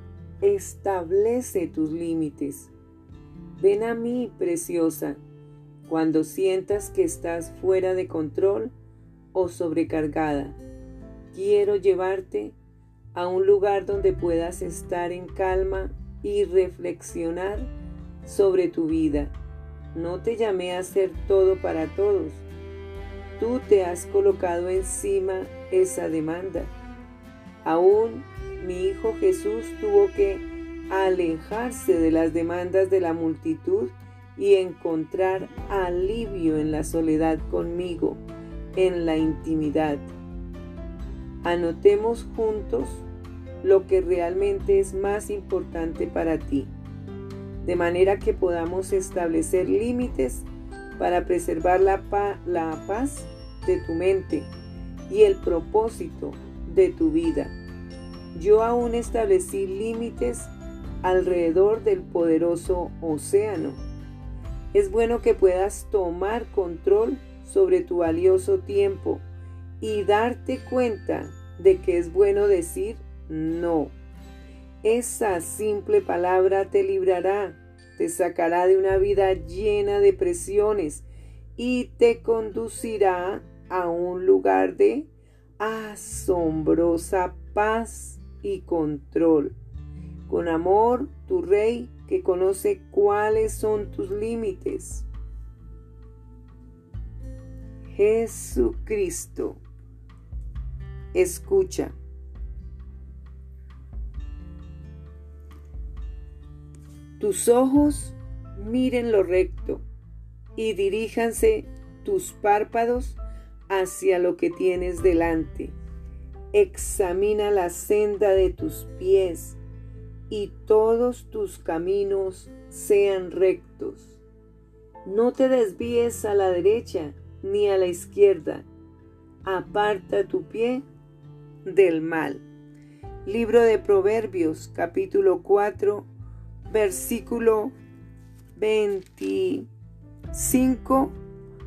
establece tus límites. Ven a mí, preciosa, cuando sientas que estás fuera de control o sobrecargada. Quiero llevarte a un lugar donde puedas estar en calma y reflexionar sobre tu vida. No te llamé a hacer todo para todos. Tú te has colocado encima esa demanda. Aún mi Hijo Jesús tuvo que alejarse de las demandas de la multitud y encontrar alivio en la soledad conmigo, en la intimidad. Anotemos juntos lo que realmente es más importante para ti, de manera que podamos establecer límites para preservar la, paz de tu mente y el propósito de tu vida. Yo aún establecí límites alrededor del poderoso océano. Es bueno que puedas tomar control sobre tu valioso tiempo y darte cuenta de que es bueno decir no. Esa simple palabra te librará, te sacará de una vida llena de presiones y te conducirá a un lugar de asombrosa paz y control. Con amor, tu Rey, que conoce cuáles son tus límites. Jesucristo, escucha. Tus ojos miren lo recto y diríjanse tus párpados hacia lo que tienes delante. Examina la senda de tus pies y todos tus caminos sean rectos. No te desvíes a la derecha ni a la izquierda. Aparta tu pie del mal. Libro de Proverbios capítulo 4 versículo 25